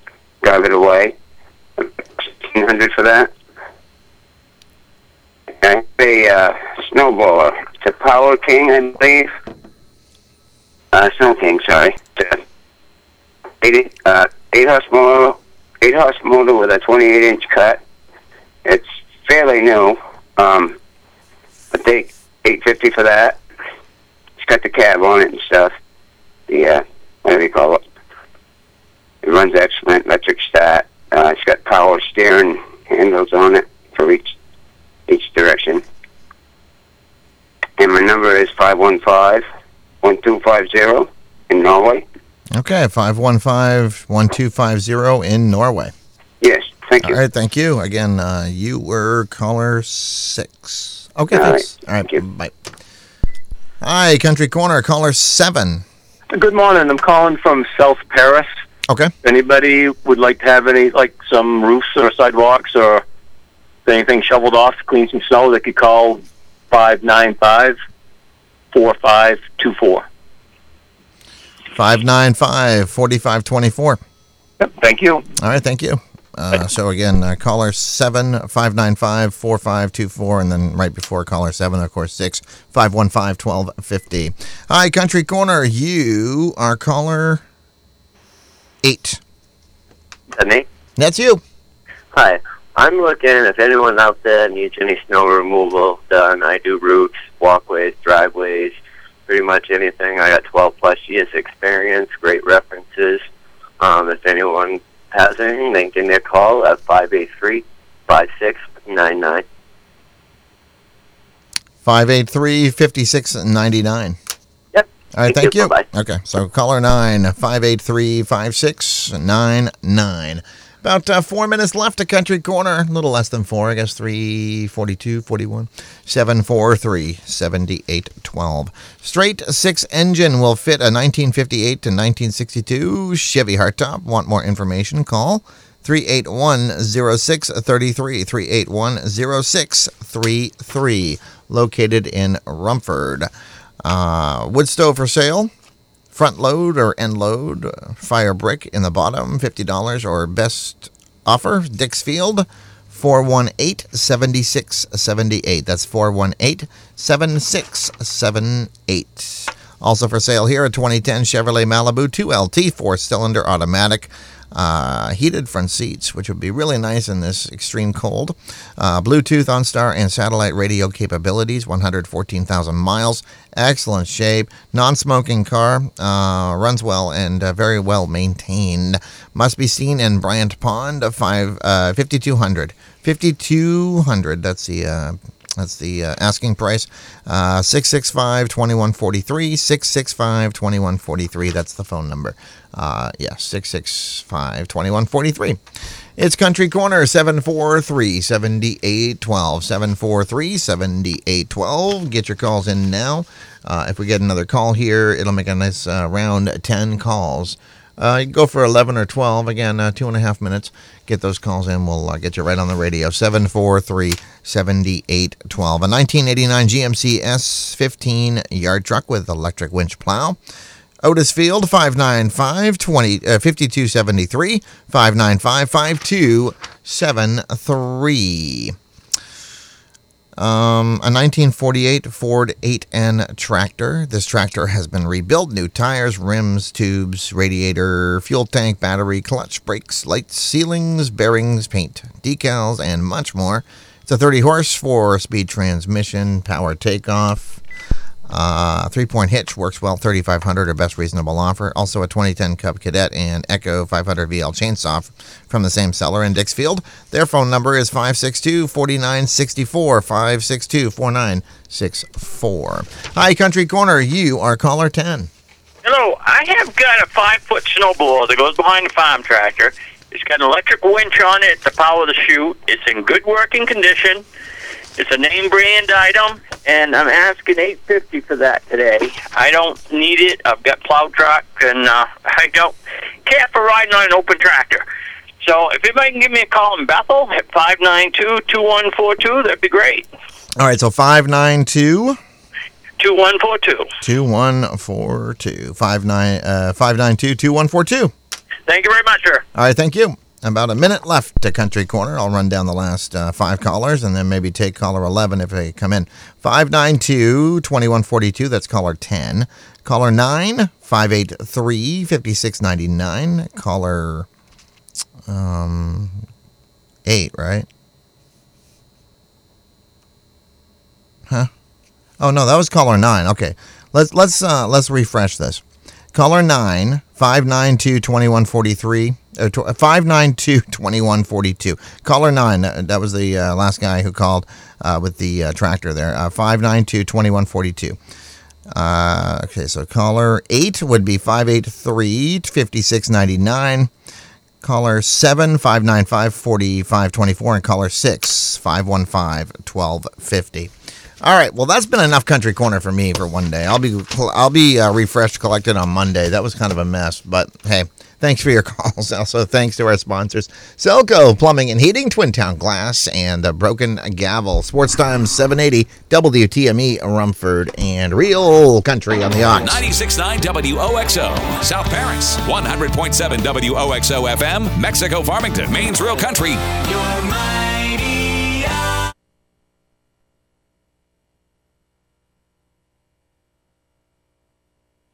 drive it away. 1600 for that. I have a uh, snowblower. It's a Power King, I believe. Uh, Snow King, sorry. Eight, uh, eight horse motor, eight horse motor with a 28 inch cut. It's fairly new. Um, I think eight fifty for that. It's got the cab on it and stuff. Uh, whatever you call it. It runs excellent, electric start. Uh, it's got power steering handles on it for each each direction. And my number is five one five one two five zero in Norway. Okay, 515-1250 in Norway. Yes, thank you. All right, thank you. Again, uh, you were caller six. Okay, All thanks. All right, bye. Hi, Country Corner, caller seven. Good morning. I'm calling from South Paris. Okay. Anybody would like to have any, like some roofs or sidewalks or anything shoveled off to clean some snow, they could call 595 4524. 595-4524. Yep, thank you. All right, thank you. Uh, so again, uh, caller seven five nine five four five two four, and then right before caller seven, of course, six five one five twelve fifty. Hi, Country Corner. You are caller eight. That me? That's you. Hi. I'm looking if anyone out there needs any snow removal done. I do roofs, walkways, driveways, pretty much anything. I got 12 plus years experience, great references. Um, if anyone has anything, they can give me a call at 583 5699. 583 5699. Yep. All right, thank, thank you. you. Okay, so caller 9 583 5699. About uh, four minutes left to Country Corner. A little less than four, I guess. 342, 41, 743, 7812. Straight six engine will fit a 1958 to 1962 Chevy hardtop. Want more information? Call 381 0633. 381 0633. Located in Rumford. Uh, wood stove for sale. Front load or end load. uh, Fire brick in the bottom. $50 or best offer. Dixfield. 418 7678. That's 418 7678. Also for sale here a 2010 Chevrolet Malibu 2LT four cylinder automatic. Uh, heated front seats, which would be really nice in this extreme cold. Uh, Bluetooth, OnStar, and satellite radio capabilities, 114,000 miles. Excellent shape. Non smoking car. Uh, runs well and uh, very well maintained. Must be seen in Bryant Pond, uh, five, uh, 5200. 5200 That's the. Uh, that's the uh, asking price. Uh, 665 2143. 665 2143. That's the phone number. Uh, yes, 665 2143. It's Country Corner 743 7812. 743 7812. Get your calls in now. Uh, if we get another call here, it'll make a nice uh, round 10 calls. Uh, you can go for 11 or 12. Again, uh, two and a half minutes. Get those calls in. We'll uh, get you right on the radio. 743 7812. A 1989 GMC S15 yard truck with electric winch plow. Otisfield, 595 20, uh, 5273, 595 5273. Um, a 1948 Ford 8N tractor. This tractor has been rebuilt. New tires, rims, tubes, radiator, fuel tank, battery, clutch, brakes, lights, ceilings, bearings, paint, decals, and much more. It's a 30 horse, four speed transmission, power takeoff. Uh, three point hitch works well, 3500 or best reasonable offer. Also a 2010 Cub Cadet and Echo 500 VL chainsaw from the same seller in Dixfield. Their phone number is 562 4964. 562 4964. Hi, Country Corner. You are caller 10. Hello, I have got a five foot snowblower that goes behind the farm tractor. It's got an electric winch on it to power the chute. It's in good working condition. It's a name brand item, and I'm asking eight fifty for that today. I don't need it. I've got plow truck, and uh, I don't care for riding on an open tractor. So if anybody can give me a call in Bethel at five nine two two one four two, that'd be great. All right, so 592 Two one four two. 2142. 59, uh, 592 2142. Thank you very much, sir. All right, thank you. About a minute left to Country Corner. I'll run down the last uh, five callers and then maybe take caller 11 if they come in. 592 2142, that's caller 10. Caller 9, 583 5699. Caller um, 8, right? Huh? Oh no, that was caller nine. Okay, let's let's uh, let's refresh this. Caller nine five nine two twenty one forty three. Uh, one forty two. Caller nine. uh, That was the uh, last guy who called uh, with the uh, tractor there. Uh, five nine two twenty one forty two. Uh, okay, so caller eight would be 583 5699. Caller 7 595 4524. And caller 6 515 1250. All right, well, that's been enough country corner for me for one day. I'll be I'll be uh, refreshed, collected on Monday. That was kind of a mess, but hey, thanks for your calls. Also, thanks to our sponsors, Selco Plumbing and Heating, Twin Town Glass, and uh, Broken Gavel. Sports Times 780, WTME, Rumford, and Real Country on the Ox. 96.9 WOXO, South Paris, 100.7 WOXO FM, Mexico Farmington, Maine's Real Country.